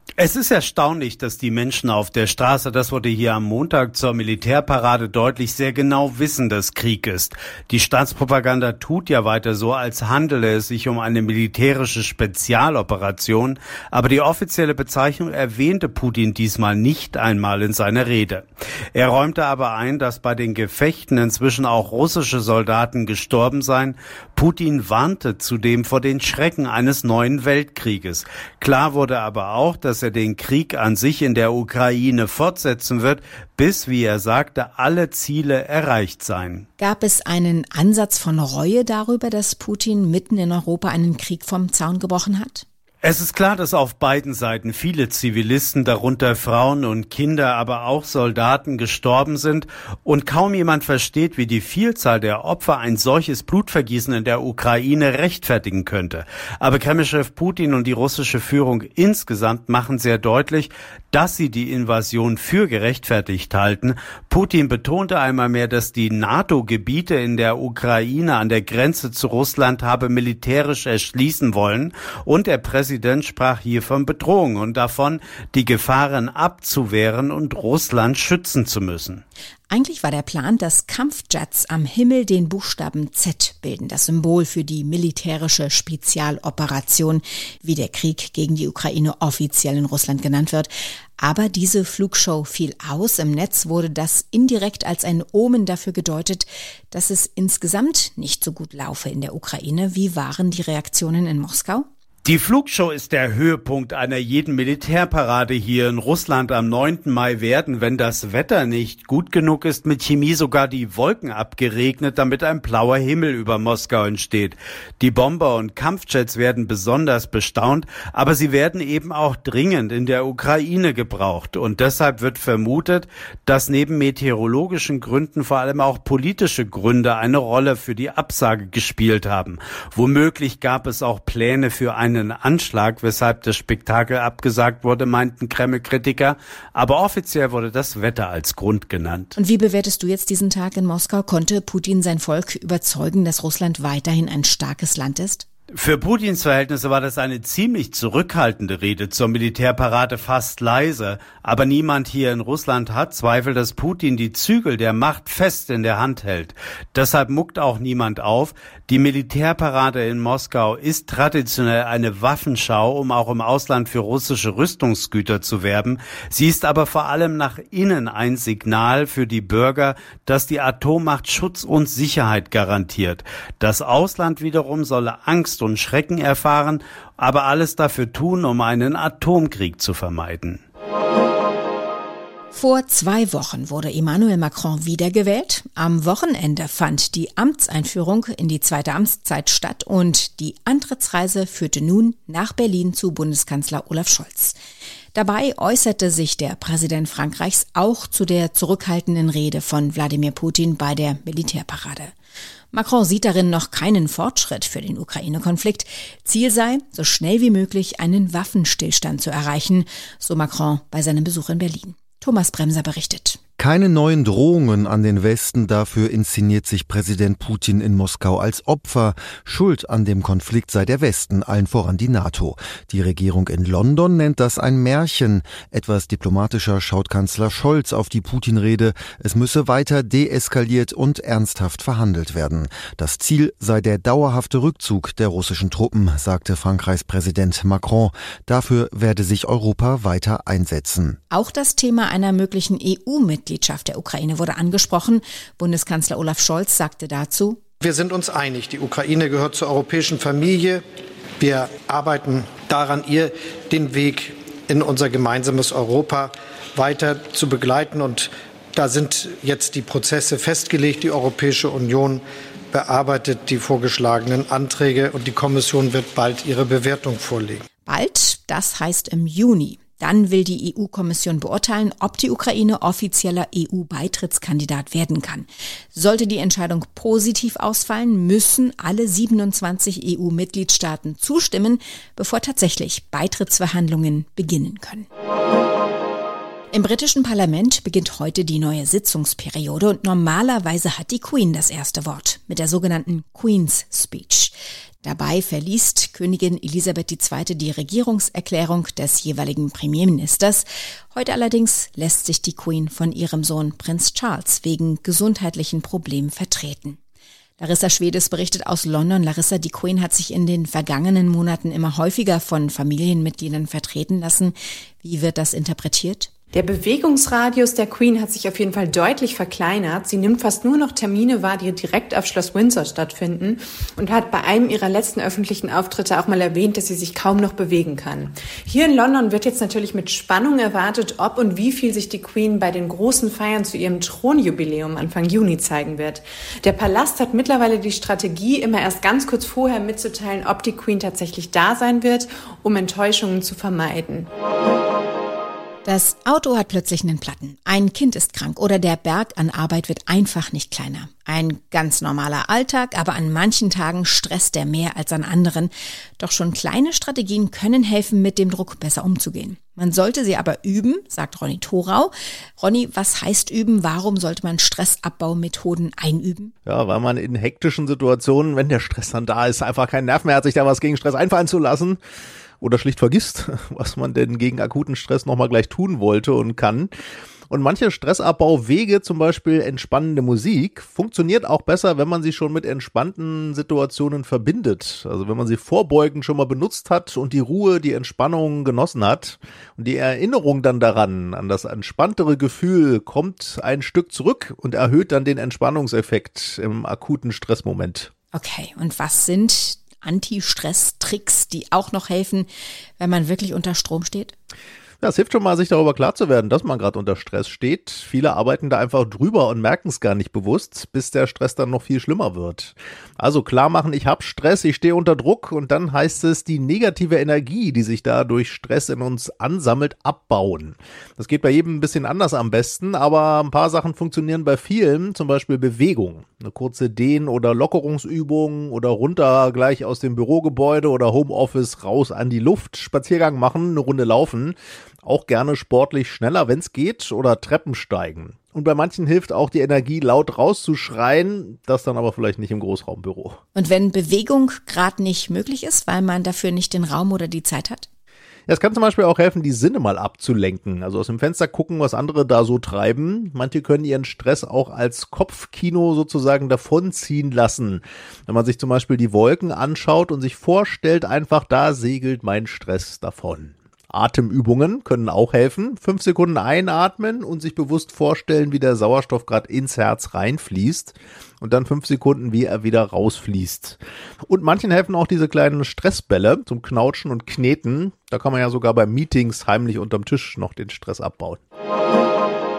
Es ist erstaunlich, dass die Menschen auf der Straße, das wurde hier am Montag zur Militärparade deutlich, sehr genau wissen, dass Krieg ist. Die Staatspropaganda tut ja weiter so, als handele es sich um eine militärische Spezialoperation, aber die offizielle Bezeichnung erwähnte Putin diesmal nicht einmal in seiner Rede. Er räumte aber ein, dass bei den Gefechten inzwischen auch russische Soldaten gestorben seien. Putin warnte zudem vor den Schrecken eines neuen Weltkrieges. Klar wurde aber auch, dass er den Krieg an sich in der Ukraine fortsetzen wird, bis, wie er sagte, alle Ziele erreicht seien. Gab es einen Ansatz von Reue darüber, dass Putin mitten in Europa einen Krieg vom Zaun gebrochen hat? Es ist klar, dass auf beiden Seiten viele Zivilisten, darunter Frauen und Kinder, aber auch Soldaten gestorben sind und kaum jemand versteht, wie die Vielzahl der Opfer ein solches Blutvergießen in der Ukraine rechtfertigen könnte. Aber Kremlchef Putin und die russische Führung insgesamt machen sehr deutlich, dass sie die Invasion für gerechtfertigt halten. Putin betonte einmal mehr, dass die NATO-Gebiete in der Ukraine an der Grenze zu Russland habe militärisch erschließen wollen und der Präsident Präsident sprach hier von Bedrohung und davon, die Gefahren abzuwehren und Russland schützen zu müssen. Eigentlich war der Plan, dass Kampfjets am Himmel den Buchstaben Z bilden, das Symbol für die militärische Spezialoperation, wie der Krieg gegen die Ukraine offiziell in Russland genannt wird. Aber diese Flugshow fiel aus. Im Netz wurde das indirekt als ein Omen dafür gedeutet, dass es insgesamt nicht so gut laufe in der Ukraine. Wie waren die Reaktionen in Moskau? Die Flugshow ist der Höhepunkt einer jeden Militärparade hier in Russland am 9. Mai werden, wenn das Wetter nicht gut genug ist, mit Chemie sogar die Wolken abgeregnet, damit ein blauer Himmel über Moskau entsteht. Die Bomber und Kampfjets werden besonders bestaunt, aber sie werden eben auch dringend in der Ukraine gebraucht. Und deshalb wird vermutet, dass neben meteorologischen Gründen vor allem auch politische Gründe eine Rolle für die Absage gespielt haben. Womöglich gab es auch Pläne für eine einen Anschlag, weshalb das Spektakel abgesagt wurde, meinten Kreml-Kritiker. Aber offiziell wurde das Wetter als Grund genannt. Und wie bewertest du jetzt diesen Tag in Moskau? Konnte Putin sein Volk überzeugen, dass Russland weiterhin ein starkes Land ist? Für Putins Verhältnisse war das eine ziemlich zurückhaltende Rede zur Militärparade fast leise, aber niemand hier in Russland hat Zweifel, dass Putin die Zügel der Macht fest in der Hand hält. Deshalb muckt auch niemand auf. Die Militärparade in Moskau ist traditionell eine Waffenschau, um auch im Ausland für russische Rüstungsgüter zu werben. Sie ist aber vor allem nach innen ein Signal für die Bürger, dass die Atommacht Schutz und Sicherheit garantiert. Das Ausland wiederum solle Angst Angst und Schrecken erfahren, aber alles dafür tun, um einen Atomkrieg zu vermeiden. Vor zwei Wochen wurde Emmanuel Macron wiedergewählt. Am Wochenende fand die Amtseinführung in die zweite Amtszeit statt und die Antrittsreise führte nun nach Berlin zu Bundeskanzler Olaf Scholz. Dabei äußerte sich der Präsident Frankreichs auch zu der zurückhaltenden Rede von Wladimir Putin bei der Militärparade. Macron sieht darin noch keinen Fortschritt für den Ukraine-Konflikt. Ziel sei, so schnell wie möglich einen Waffenstillstand zu erreichen, so Macron bei seinem Besuch in Berlin. Thomas Bremser berichtet. Keine neuen Drohungen an den Westen, dafür inszeniert sich Präsident Putin in Moskau als Opfer. Schuld an dem Konflikt sei der Westen, allen voran die NATO. Die Regierung in London nennt das ein Märchen. Etwas diplomatischer schaut Kanzler Scholz auf die Putin-Rede. Es müsse weiter deeskaliert und ernsthaft verhandelt werden. Das Ziel sei der dauerhafte Rückzug der russischen Truppen, sagte Frankreichs Präsident Macron. Dafür werde sich Europa weiter einsetzen. Auch das Thema einer möglichen EU-Mitgliedschaft Mitgliedschaft der Ukraine wurde angesprochen. Bundeskanzler Olaf Scholz sagte dazu, wir sind uns einig, die Ukraine gehört zur europäischen Familie. Wir arbeiten daran, ihr den Weg in unser gemeinsames Europa weiter zu begleiten. Und da sind jetzt die Prozesse festgelegt. Die Europäische Union bearbeitet die vorgeschlagenen Anträge und die Kommission wird bald ihre Bewertung vorlegen. Bald, das heißt im Juni. Dann will die EU-Kommission beurteilen, ob die Ukraine offizieller EU-Beitrittskandidat werden kann. Sollte die Entscheidung positiv ausfallen, müssen alle 27 EU-Mitgliedstaaten zustimmen, bevor tatsächlich Beitrittsverhandlungen beginnen können. Im britischen Parlament beginnt heute die neue Sitzungsperiode und normalerweise hat die Queen das erste Wort mit der sogenannten Queen's Speech. Dabei verliest Königin Elisabeth II. die Regierungserklärung des jeweiligen Premierministers. Heute allerdings lässt sich die Queen von ihrem Sohn Prinz Charles wegen gesundheitlichen Problemen vertreten. Larissa Schwedes berichtet aus London. Larissa, die Queen hat sich in den vergangenen Monaten immer häufiger von Familienmitgliedern vertreten lassen. Wie wird das interpretiert? Der Bewegungsradius der Queen hat sich auf jeden Fall deutlich verkleinert. Sie nimmt fast nur noch Termine wahr, die direkt auf Schloss Windsor stattfinden und hat bei einem ihrer letzten öffentlichen Auftritte auch mal erwähnt, dass sie sich kaum noch bewegen kann. Hier in London wird jetzt natürlich mit Spannung erwartet, ob und wie viel sich die Queen bei den großen Feiern zu ihrem Thronjubiläum Anfang Juni zeigen wird. Der Palast hat mittlerweile die Strategie, immer erst ganz kurz vorher mitzuteilen, ob die Queen tatsächlich da sein wird, um Enttäuschungen zu vermeiden. Das Auto hat plötzlich einen Platten, ein Kind ist krank oder der Berg an Arbeit wird einfach nicht kleiner. Ein ganz normaler Alltag, aber an manchen Tagen stresst der mehr als an anderen. Doch schon kleine Strategien können helfen, mit dem Druck besser umzugehen. Man sollte sie aber üben, sagt Ronny Thorau. Ronny, was heißt üben? Warum sollte man Stressabbaumethoden einüben? Ja, weil man in hektischen Situationen, wenn der Stress dann da ist, einfach keinen Nerv mehr hat, sich da was gegen Stress einfallen zu lassen oder schlicht vergisst, was man denn gegen akuten Stress nochmal gleich tun wollte und kann. Und manche Stressabbauwege, zum Beispiel entspannende Musik, funktioniert auch besser, wenn man sie schon mit entspannten Situationen verbindet. Also wenn man sie vorbeugend schon mal benutzt hat und die Ruhe, die Entspannung genossen hat. Und die Erinnerung dann daran, an das entspanntere Gefühl, kommt ein Stück zurück und erhöht dann den Entspannungseffekt im akuten Stressmoment. Okay, und was sind Anti-Stress-Tricks, die auch noch helfen, wenn man wirklich unter Strom steht? Ja, es hilft schon mal, sich darüber klar zu werden, dass man gerade unter Stress steht. Viele arbeiten da einfach drüber und merken es gar nicht bewusst, bis der Stress dann noch viel schlimmer wird. Also klar machen, ich habe Stress, ich stehe unter Druck und dann heißt es, die negative Energie, die sich da durch Stress in uns ansammelt, abbauen. Das geht bei jedem ein bisschen anders am besten, aber ein paar Sachen funktionieren bei vielen, zum Beispiel Bewegung. Eine kurze Dehn- oder Lockerungsübung oder runter gleich aus dem Bürogebäude oder Homeoffice raus an die Luft, Spaziergang machen, eine Runde laufen auch gerne sportlich schneller, wenn es geht, oder Treppen steigen. Und bei manchen hilft auch die Energie, laut rauszuschreien, das dann aber vielleicht nicht im Großraumbüro. Und wenn Bewegung gerade nicht möglich ist, weil man dafür nicht den Raum oder die Zeit hat? Ja, es kann zum Beispiel auch helfen, die Sinne mal abzulenken. Also aus dem Fenster gucken, was andere da so treiben. Manche können ihren Stress auch als Kopfkino sozusagen davonziehen lassen. Wenn man sich zum Beispiel die Wolken anschaut und sich vorstellt, einfach da segelt mein Stress davon. Atemübungen können auch helfen. Fünf Sekunden einatmen und sich bewusst vorstellen, wie der Sauerstoff gerade ins Herz reinfließt und dann fünf Sekunden, wie er wieder rausfließt. Und manchen helfen auch diese kleinen Stressbälle zum Knautschen und Kneten. Da kann man ja sogar bei Meetings heimlich unterm Tisch noch den Stress abbauen.